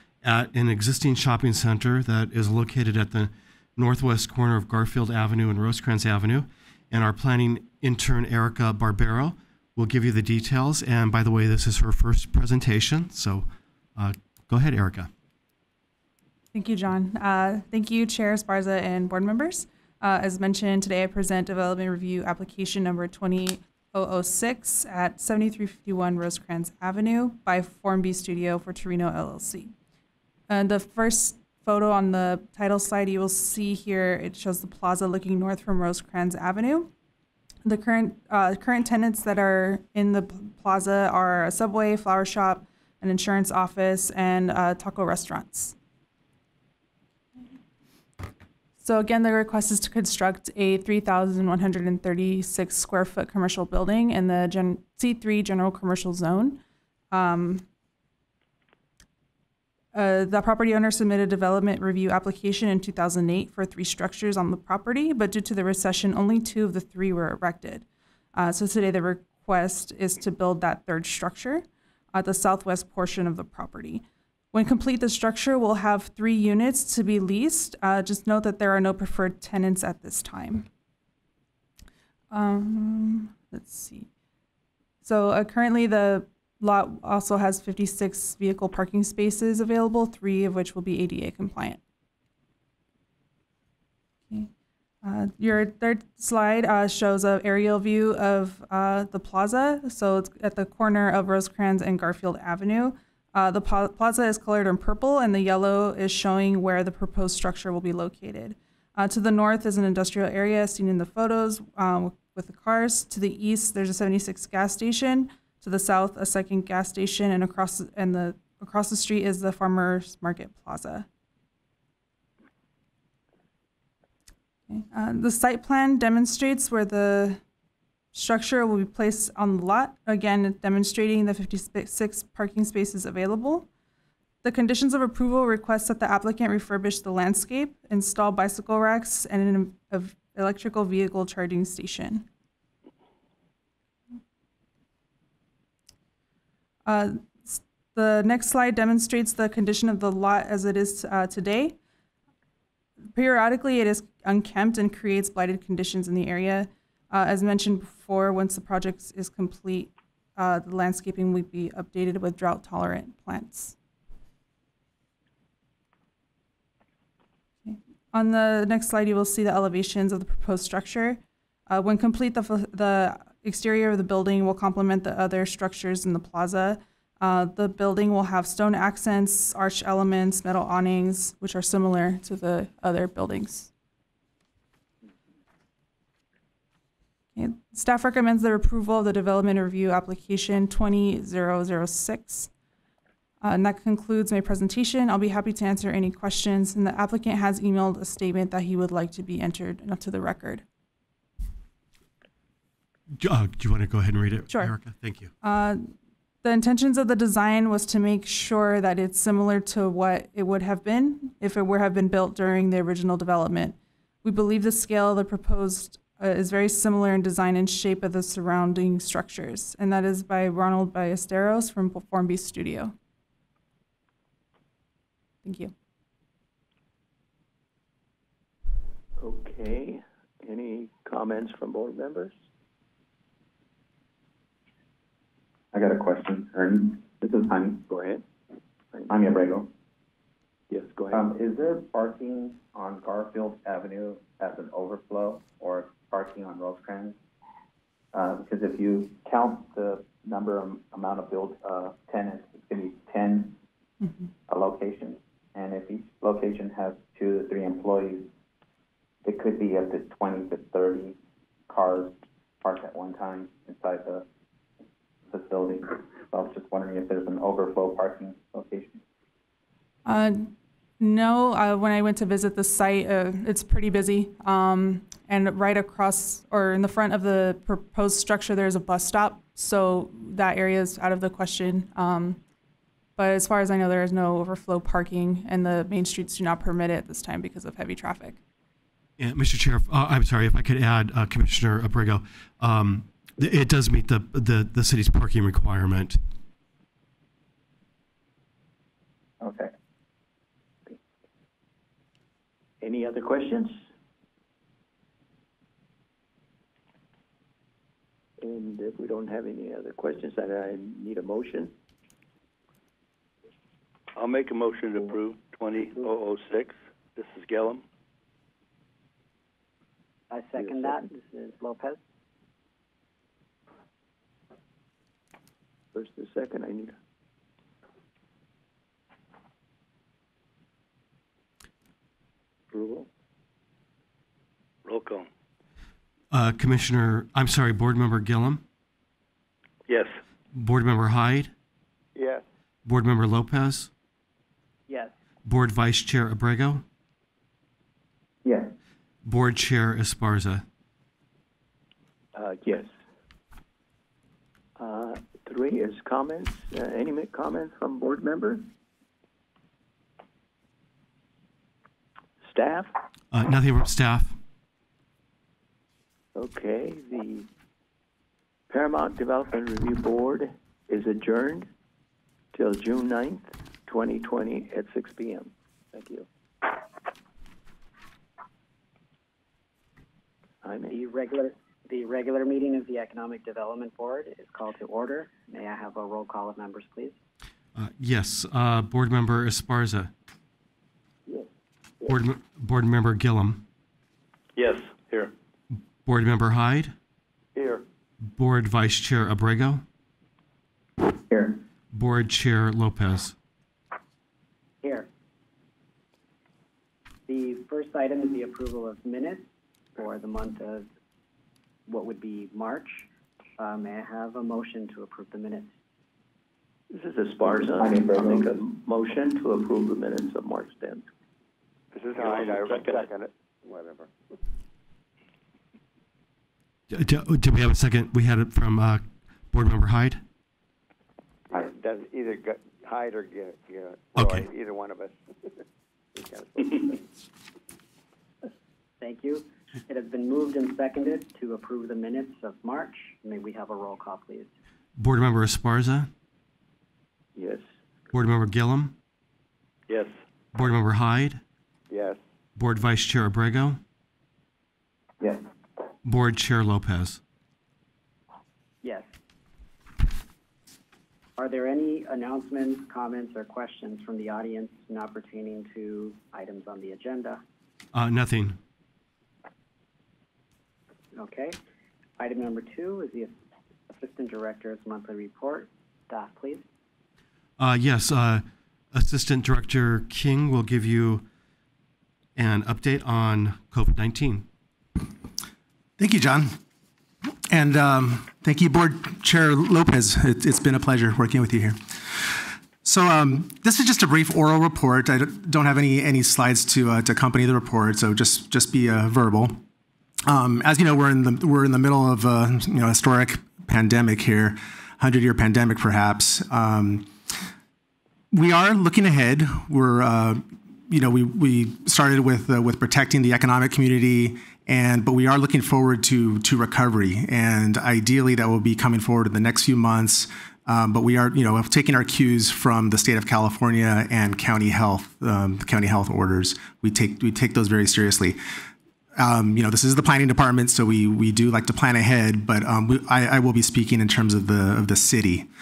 at an existing shopping center that is located at the northwest corner of Garfield Avenue and Rosecrans Avenue. And our planning intern, Erica Barbero, will give you the details. And by the way, this is her first presentation. So uh, go ahead, Erica. Thank you, John. Uh, thank you, Chair Sparza and board members. Uh, as mentioned, today I present development review application number 20006 at 7351 Rosecrans Avenue by Form B Studio for Torino LLC. And the first photo on the title slide you will see here, it shows the plaza looking north from Rosecrans Avenue. The current uh, current tenants that are in the plaza are a Subway, flower shop, an insurance office, and uh, taco restaurants. So again, the request is to construct a 3,136 square foot commercial building in the gen- C3 general commercial zone. Um, uh, the property owner submitted a development review application in 2008 for three structures on the property, but due to the recession, only two of the three were erected. Uh, so today, the request is to build that third structure at the southwest portion of the property. When complete, the structure will have three units to be leased. Uh, just note that there are no preferred tenants at this time. Um, let's see. So uh, currently, the lot also has 56 vehicle parking spaces available, three of which will be ADA compliant. Okay. Uh, your third slide uh, shows an aerial view of uh, the plaza. So it's at the corner of Rosecrans and Garfield Avenue. Uh, the plaza is colored in purple, and the yellow is showing where the proposed structure will be located. Uh, to the north is an industrial area seen in the photos um, with the cars. To the east, there's a 76 gas station. To the south, a second gas station, and across and the across the street is the farmers market plaza. Okay. Uh, the site plan demonstrates where the structure will be placed on the lot, again demonstrating the 56 parking spaces available. The conditions of approval request that the applicant refurbish the landscape, install bicycle racks, and an of electrical vehicle charging station. Uh, The next slide demonstrates the condition of the lot as it is uh, today. Periodically, it is unkempt and creates blighted conditions in the area. Uh, As mentioned before, once the project is complete, uh, the landscaping will be updated with drought-tolerant plants. Okay. On the next slide, you will see the elevations of the proposed structure. Uh, When complete, the the exterior of the building will complement the other structures in the plaza. Uh, The building will have stone accents, arch elements, metal awnings, which are similar to the other buildings. Okay, Staff recommends the approval of the development review application 20006. Uh, And that concludes my presentation. I'll be happy to answer any questions, and the applicant has emailed a statement that he would like to be entered into the record. Do uh, do you want to go ahead and read it, Sure. Erica? Thank you. Uh, The intentions of the design was to make sure that it's similar to what it would have been if it were have been built during the original development. We believe the scale of the proposed uh, is very similar in design and shape of the surrounding structures, and that is by Ronald Ballesteros from Form B Studio. Thank you. Okay, any comments from board members? I got a question, Ernie. This is Jaime, Go ahead. Jaime Abrego. Yes, go ahead. Um, is there parking on Garfield Avenue as an overflow or parking on Rosecrans? Uh, because if you count the number of, amount of build, uh, tenants, it's gonna be ten uh, locations. And if each location has two to three employees, it could be up to twenty to thirty cars parked at one time inside the facility. So I was just wondering if there's an overflow parking location. Uh, no, uh, when I went to visit the site, uh, it's pretty busy. Um, and right across or in the front of the proposed structure, there's a bus stop. So that area is out of the question. Um, but as far as I know, there is no overflow parking, and the main streets do not permit it at this time because of heavy traffic. Yeah, Mr. Chair, uh, I'm sorry if I could add, uh, Commissioner Abrego, um, th- it does meet the, the, the city's parking requirement. Okay. Any other questions? And if we don't have any other questions, then I need a motion. I'll make a motion to approve 20006. This is Gillum. I second that. This is Lopez. First and second, I need approval. Roll call. Uh, Commissioner, I'm sorry, Board Member Gillum, Yes. Board Member Hyde, Yes. Board Member Lopez, Yes. Board Vice Chair Abrego, Yes. Board Chair Esparza. Uh, yes. Uh, three is comments. Uh, any comments from board members? Staff? Uh, nothing from staff. Okay, the Paramount Development Review Board is adjourned till June 9th, 2020 at 6 p.m. Thank you. I'm The regular, the regular meeting of the Economic Development Board is called to order. May I have a roll call of members, please? Uh, yes, uh, Board Member Esparza. Yes. Board, M- Board Member Gillum, Yes. Here. Board Member Hyde, Here. Board Vice Chair Abrego, Here. Board Chair Lopez. Here. The first item is the approval of minutes for the month of what would be March. Uh, May I have a motion to approve the minutes? This is Esparza. I mean, I'll make a motion to approve the minutes of March 10th. This is Hyde. I Second. second it. Whatever. D- d- Did we have a second? We had it from uh, Board Member Hyde. It does either go- Hyde or get, get Okay. Roy, either one of us. We got it. Thank you. It has been moved and seconded to approve the minutes of March. May we have a roll call, please? Board Member Esparza, Yes. Board Member Gillum, Yes. Board Member Hyde, Yes. Board Vice Chair Abrego, Yes. Board Chair Lopez. Yes. Are there any announcements, comments, or questions from the audience not pertaining to items on the agenda? Uh, nothing. Okay. Item number two is the Assistant Director's monthly report. Staff, please. Uh, yes, uh, Assistant Director King will give you an update on COVID 19. Thank you, John. And um, thank you, Board Chair Lopez. It, it's been a pleasure working with you here. So um, this is just a brief oral report. I don't don't have any any slides to uh, to accompany the report, so just just be uh, verbal. Um, as you know, we're in the we're in the middle of a you know historic pandemic here, hundred year pandemic perhaps. Um, we are looking ahead. We're uh, you know we we started with uh, with protecting the economic community and but we are looking forward to to recovery and ideally that will be coming forward in the next few months um, but we are you know taking our cues from the state of California and county health um, the county health orders we take we take those very seriously um, you know, this is the planning department, so we we do like to plan ahead. But um, we, I, I will be speaking in terms of the of the city.